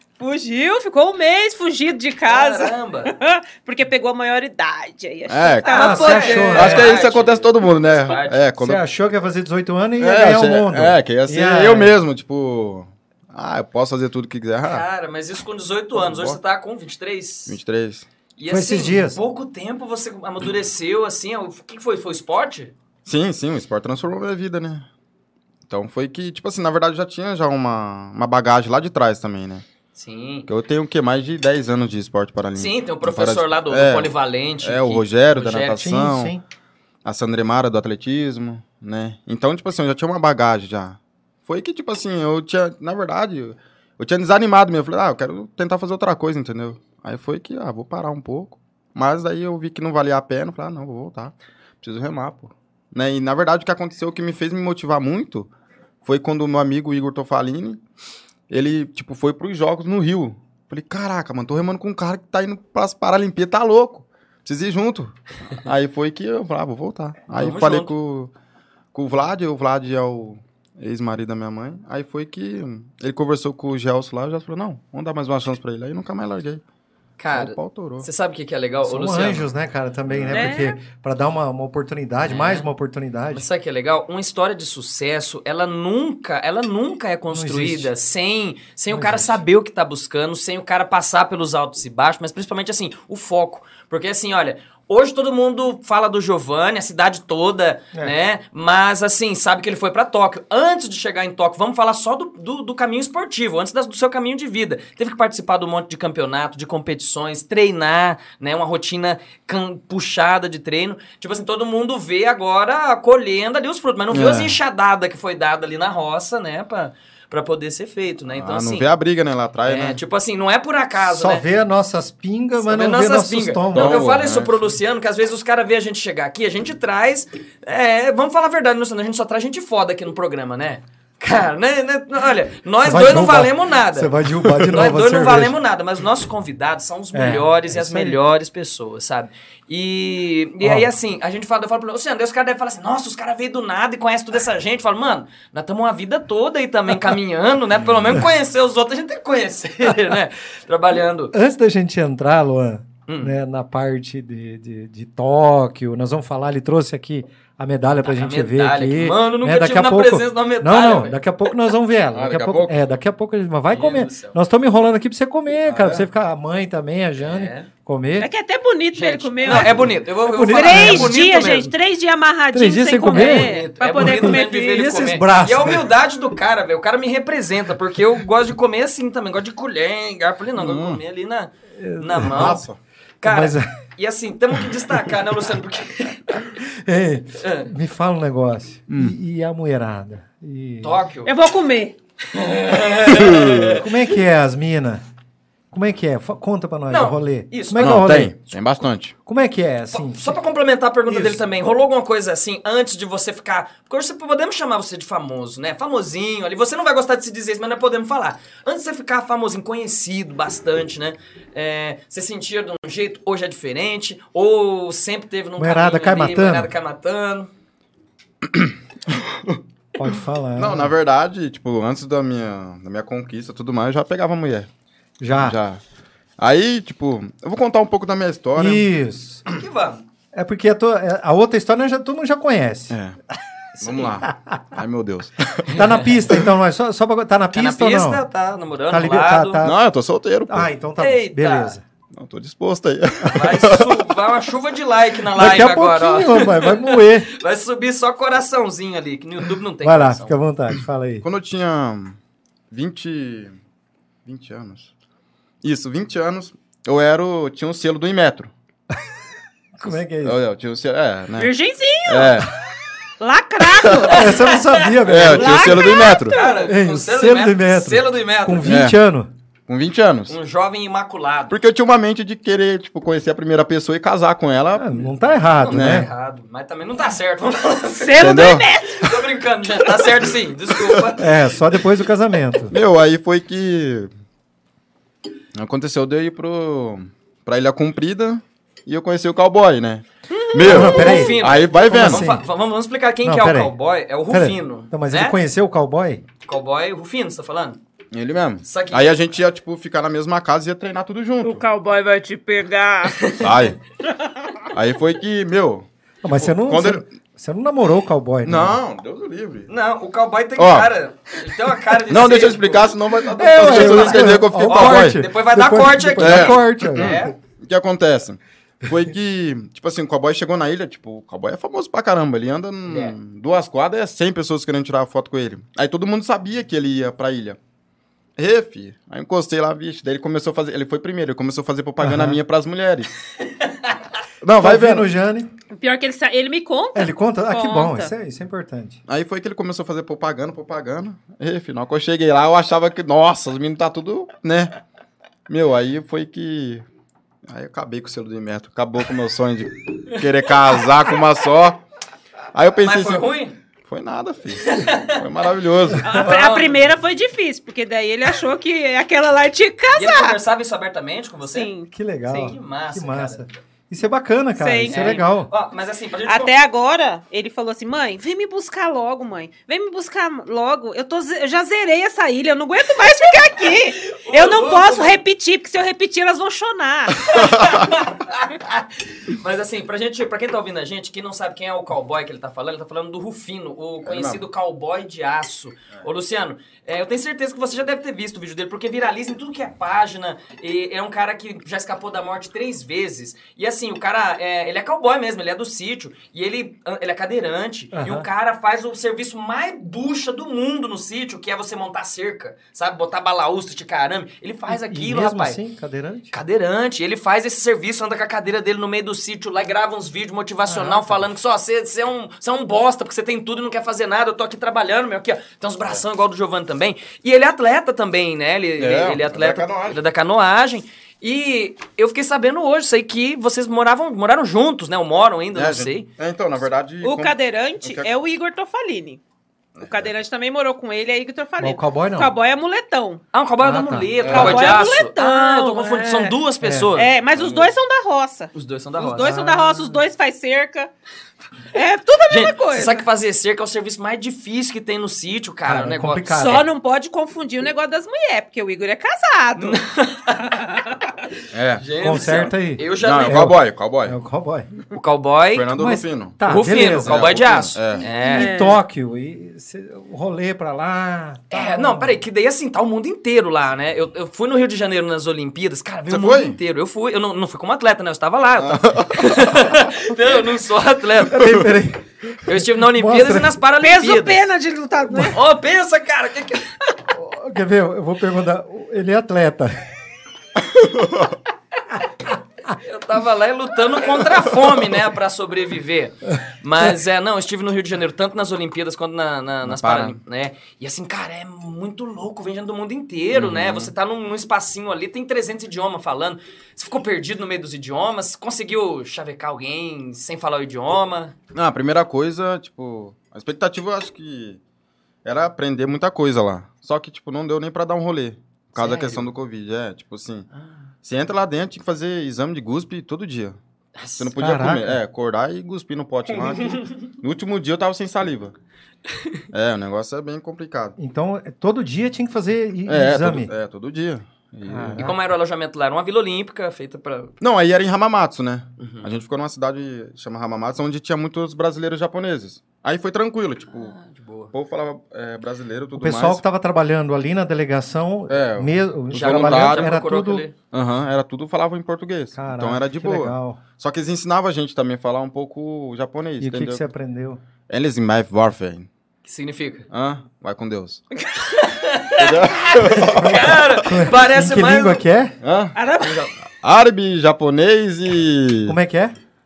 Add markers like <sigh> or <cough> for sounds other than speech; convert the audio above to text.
Fugiu, ficou um mês fugido de casa. Caramba! Porque pegou a maioridade. Aí achou É, que tava ah, você podendo. achou, Eu Acho que É, isso acontece com todo mundo, né? Faz parte. É, quando... Você achou que ia fazer 18 anos e ia é, ganhar o cê- mundo. é, que ia ser Ia- eu mesmo, tipo... Ah, eu posso fazer tudo que quiser. Ah, Cara, mas isso com 18 anos. Hoje você tá com 23. 23. E Foi assim, esses dias. em pouco tempo você amadureceu, assim. O que que foi? Foi o esporte? Sim, sim, o esporte transformou minha vida, né? Então foi que, tipo assim, na verdade eu já tinha já uma, uma bagagem lá de trás também, né? Sim. Porque eu tenho o quê? Mais de 10 anos de esporte paralímpico. Sim, tem o professor lá do, do É. Polivalente. É, o que- Rogério, da Rogério. natação. Sim, sim. A Sandremara do atletismo, né? Então, tipo assim, eu já tinha uma bagagem já. Foi que, tipo assim, eu tinha, na verdade, eu, eu tinha desanimado mesmo. Eu falei, ah, eu quero tentar fazer outra coisa, entendeu? Aí foi que, ah, vou parar um pouco. Mas daí eu vi que não valia a pena, eu falei, ah, não, vou voltar. Preciso remar, pô. Né? E, na verdade, o que aconteceu, o que me fez me motivar muito, foi quando o meu amigo Igor Tofalini, ele, tipo, foi pros Jogos no Rio. Falei, caraca, mano, tô remando com um cara que tá indo pras Paralimpíadas, tá louco. Preciso ir junto. <laughs> Aí foi que eu falei, ah, vou voltar. Aí Vamos falei junto. com, com o Vlad, o Vlad é o ex-marido da minha mãe. Aí foi que ele conversou com o Gelson lá, o Gelson falou, não, vamos dar mais uma chance pra ele. Aí nunca mais larguei. Aí o Cara, pau torou. você sabe o que que é legal, ô São Luciano? anjos, né, cara, também, né? É. Porque pra dar uma, uma oportunidade, É. mais uma oportunidade. Mas sabe o que é legal? Uma história de sucesso, ela nunca, ela nunca é construída sem, sem Não o cara existe. saber o que tá buscando, sem o cara passar pelos altos e baixos, mas principalmente assim, o foco. Porque assim, olha, Hoje todo mundo fala do Giovanni, a cidade toda, É. né? Mas, assim, sabe que ele foi pra Tóquio. Antes de chegar em Tóquio, vamos falar só do, do, do caminho esportivo, antes das- do seu caminho de vida. Teve que participar de um monte de campeonato, de competições, treinar, né? Uma rotina can- puxada de treino. Tipo assim, todo mundo vê agora colhendo ali os frutos, mas não viu É. as enxadadas que foi dada ali na roça, né? Pra, pra poder ser feito, né? Ah, Então, não assim... vê a briga, né, lá atrás, é, né? tipo assim, não é por acaso, Só né? vê as nossas pingas, mas Tá não vendo vê nossas nossos pingas. Então, tombos. Não, eu Tombo, falo isso né? pro Luciano, que às vezes os caras veem a gente chegar aqui, a gente traz. é, vamos falar a verdade, Luciano, a gente só traz gente foda aqui no programa, né? Cara, né, né, olha, nós Você vai dois não derrubar. valemos nada. Você vai derrubar de novo Nós a dois não cerveja. valemos nada, mas os nossos convidados são os É, melhores é e as isso aí. melhores pessoas, sabe? E, e Ó. aí, assim, a gente fala, eu falo pro Luciano, daí os caras devem falar assim, nossa, os caras veio do nada e conhecem toda essa gente. Eu falo, mano, nós estamos a vida toda aí também caminhando, né? Pelo menos conhecer os outros, a gente tem que conhecer, <laughs> né? Trabalhando. Antes da gente entrar, Luan, Hum. né, na parte de, de, de Tóquio, nós vamos falar, ele trouxe aqui a medalha pra A gente ver medalha, aqui. que- Mano, eu nunca né, tive na presença da medalha. Não, não, velho. daqui a pouco nós vamos ver ela. Ah, daqui, a daqui a pouco, pouco? É, daqui a pouco a gente vai Meu comer. Deus do céu. Nós estamos enrolando aqui pra você comer, Ah, cara, pra é? você ficar a mãe também, a Jane. É. Comer. É que é até bonito pra ele Gente, comer. não, né? é bonito. Eu vou, eu vou bonito. falar, é Três bonito dias, mesmo. gente, três dias amarradinho Três dias sem sem É comer. bonito, Pra é poder bonito comer mesmo de ver ele E esses comer. braços, E a né? humildade do cara, velho. O cara me representa, porque eu gosto de comer assim também. Gosto de colher, em garfo. Falei, não, Hum. gosto de comer ali na, na mão. Nossa. Cara, Mas, <laughs> é. e assim, temos que destacar, né, Luciano? Porque... ei, É, me fala um negócio. E, e a mulherada? E- Tóquio. Eu vou comer. Como é que é as minas? Como é que é? Fa- Conta pra nós Não, o rolê. isso. Como é que é o não, rolê? tem. Tem bastante. Como é que é, assim? Só- Só pra complementar a pergunta Isso. dele também, rolou alguma coisa assim antes de você ficar. Porque hoje você- podemos chamar você de famoso, né? Famosinho ali. Você não vai gostar de se dizer isso, mas nós podemos falar. Antes de você ficar famosinho, conhecido bastante, né? É, você sentia de um jeito, hoje é diferente? Ou sempre teve num Mulherada caminho cai ali, matando? mulherada cai matando? Pode falar. Não, na verdade, tipo, antes da minha, da minha conquista e tudo mais, eu já pegava mulher. Ah. Já. Já. Aí, tipo, eu vou contar um pouco da minha história. Isso. Que vamos. É porque a, tua- é- a outra história já, todo mundo já conhece. É. Vamos <laughs> lá. Ai, meu Deus. Tá na pista, então, nós. Só, só pra, tá na Tá pista na ou pista, não? tá namorando, Tá tá liber- tá- lado. tá- Não, eu tô solteiro, pô. Ah, então tá Eita. bom. Beleza. Não, tô disposto aí. Vai suvar uma chuva de like na live Daqui a agora, ó. pouquinho, vai, vai moer. Vai subir só coraçãozinho ali, que no YouTube não tem vai lá, coração. fica à vontade, fala aí. Quando eu tinha 20. 20 anos. Isso, 20 anos, eu era. o- Tinha um selo do Inmetro. Como é que é Eu, isso? eu tinha o selo. É, né? Virgenzinho, É, lacrado. Ah, Essa eu não sabia, é, eu velho. tinha o selo do Inmetro. Cara, Ei, com selo, é selo do de Imetro, metro. Selo do Imetro. Com 20 anos. Com 20 anos. Um jovem imaculado. Porque eu tinha uma mente de querer, tipo, conhecer a primeira pessoa e casar com Ah, ela. não tá errado, Não, tá né? errado. Mas também não tá certo. <laughs> Vamos falar assim. Selo do Entendeu? Imetro. Tô brincando, gente. Tá certo sim. Desculpa. É, só depois do casamento. Meu, aí foi que. Aconteceu de eu ir pro. pra Ilha Comprida e eu conheci o cowboy, né? Meu, Não, peraí. Rufino. aí vai Como vendo. Vamos, fa- vamos- vamos explicar quem Não, que é o peraí. cowboy. É o Pera- Rufino. Não, mas né? ele conheceu o cowboy? Cowboy Rufino, você tá falando? Ele mesmo. Saquei. Aí a gente ia, tipo, ficar na mesma casa e ia treinar tudo junto. cowboy vai te pegar. Ai. Aí foi que, meu. Não, mas você não, Quando você, ele- você não namorou o cowboy, né? Não, Deus o livre. Não, o cowboy tem Ó. cara. Ele tem uma cara de Não, ser, deixa eu tipo, explicar, senão vai dar. É, as ué, pessoas vão mas- entender que eu fiquei ó, com o cowboy. corte. Depois vai dar corte depois aqui. dá É. corte, ó. É. O que acontece? Foi que, tipo assim, o cowboy chegou na ilha, tipo, o cowboy é famoso pra caramba, ele anda em É. duas quadras, é 100 pessoas querendo tirar foto com ele. Aí todo mundo sabia que ele ia pra ilha. Ê, fi. Aí eu encostei lá, bicho, daí ele começou a fazer, ele foi primeiro, ele começou a fazer propaganda Aham. minha pras mulheres. Não, Vai vai vendo Tá o vendo. Jane. O <laughs> pior é que ele, sa- ele me conta. É, ele conta? Ah, que bom, Conta. isso é, isso é importante. Aí foi que ele começou a fazer propaganda, propaganda. E final, que eu cheguei lá, eu achava que, nossa, os meninos tá tudo, né? Meu, aí foi que. Aí eu acabei com o selo do Imetro. Acabou com o meu sonho de querer casar com uma só. Aí eu pensei Mas foi assim. ruim? Foi nada, filho. Foi <laughs> maravilhoso. A, pr- a primeira foi difícil, porque daí ele achou que aquela lá tinha que E ele conversava isso abertamente com você? Sim. Que legal. Que massa, que massa. Isso é bacana, cara. Sim, isso é é. legal. Cara. Ó, mas assim, pra gente... Até agora, ele falou assim: mãe, vem me buscar logo, mãe. Vem me buscar logo. Eu, tô, ze- eu já zerei essa ilha, eu não aguento mais ficar aqui. <laughs> Eu não posso repetir, porque se eu repetir, elas <laughs> vão chorar. <laughs> Mas assim, pra gente, pra quem tá ouvindo a gente, quem não sabe quem é o cowboy que ele tá falando, ele tá falando do Rufino, É, o conhecido cowboy de aço. Ô, Luciano, é, eu tenho certeza que você já deve ter visto o vídeo dele, porque viraliza em tudo que é página. E é um cara que já escapou da morte três vezes. E assim, o cara, é, ele é cowboy mesmo, ele é do sítio, e ele, ele é cadeirante, e Aham. o cara faz o serviço mais bucha do mundo no sítio, que é você montar cerca, sabe? Botar balaústre, esticar arame. Ele faz E- e aquilo, mesmo rapaz. assim, cadeirante? Cadeirante, ele faz esse serviço, anda com a cadeira dele no meio do sítio lá e grava uns vídeos motivacional Caraca. falando que só você você é, um, você é um bosta, porque você tem tudo e não quer fazer nada, eu tô aqui trabalhando, meu, aqui, ó. Tem uns bração igual do Giovanni também. E ele é atleta também, né? Ele ele- É, ele é atleta. da canoagem. Ele é da canoagem. E eu fiquei sabendo hoje, sei que vocês moravam, moraram juntos, né? Ou moram ainda, É, não gente. sei. É, então, na verdade. O com- cadeirante o ca- é o Igor Tofalini. O cadeirante também morou com ele, é Igor É. Mas o Tofalini. cowboy não. O cowboy é muletão. Ah, um cowboy Ah, da tá. muleta, É. um cowboy de Cowboy é aço. muletão, ah, eu tô confundindo, é. são duas pessoas. É, mas Hum. os dois são da roça. Os dois são da Os roça. dois são da roça, os dois faz cerca. É tudo a mesma Gente, coisa. você sabe que fazer cerca é o serviço mais difícil que tem no sítio, cara. Cara, o é negócio. complicado. Só não pode confundir o negócio das mulheres, porque o Igor é casado. É. Gente do céu. Conserta aí. Eu já Não, é o vi. cowboy, cowboy. É o cowboy. O cowboy. Fernando Mas- Rufino. Tá, Rufino, beleza. cowboy de É, Rufino, aço. E É. Tóquio, e cê- o rolê pra lá. É, tal. não, peraí, que daí assim, tá o mundo inteiro lá, né? Eu, eu fui no Rio de Janeiro nas Olimpíadas, cara, veio Você o mundo foi? inteiro. Eu fui, eu não, não fui como atleta, né? Eu estava lá. Eu, tava... <laughs> não, eu não sou atleta. Peraí, peraí. Eu estive na Olimpíadas Mostra. e nas Peso Paralimpíadas. pena de lutar. Né? Ô, pensa, cara, que que... Ô, Quer ver? Eu vou perguntar. Ele é atleta. Eu tava lá e lutando contra a fome, né, Pra sobreviver. Mas é, não, eu estive no Rio de Janeiro, tanto nas Olimpíadas quanto na- na- nas Pará. Paralimpíadas, né? E assim, cara, é muito louco, vem gente do mundo inteiro, Uhum. né? Você tá num, num espacinho ali, tem 300 idiomas falando. Você ficou perdido no meio dos idiomas, conseguiu chavecar alguém sem falar o idioma. Não, a primeira coisa, tipo, a expectativa eu acho que era aprender muita coisa lá. Só que, tipo, não deu nem pra dar um rolê. Por causa da Sério? questão do Covid. É, tipo assim. Você entra lá dentro, tinha que fazer exame de guspe todo dia. Você não podia Caraca. comer. É, acordar e cuspir no pote lá. que no último dia eu tava <laughs> sem saliva. É, o negócio é bem complicado. Então, é- todo dia tinha que fazer i- É, exame. Todo, é, todo dia. E- Caraca. E como era o alojamento lá? Era uma vila olímpica feita pra. Não, aí era em Hamamatsu, né? Uhum. A gente ficou numa cidade chamada Hamamatsu, onde tinha muitos brasileiros japoneses. Aí foi tranquilo, tipo, Ah, de boa. o povo falava é, brasileiro, tudo o pessoal mais. que tava trabalhando ali na delegação, É, o- mesmo, os já voluntários, trabalhando, era procurou tudo... aquele- Aham, era tudo falavam em português. Caraca, então era de que boa. legal. Só que eles ensinavam a gente também a falar um pouco japonês, E o que, entendeu? que você aprendeu? Eles em Math Warfare. Que significa? Hã? Vai com <laughs> Deus. Cara, em parece que mais. um- língua que é? Hã? Árabe. Árabe, japonês e. Como é que é?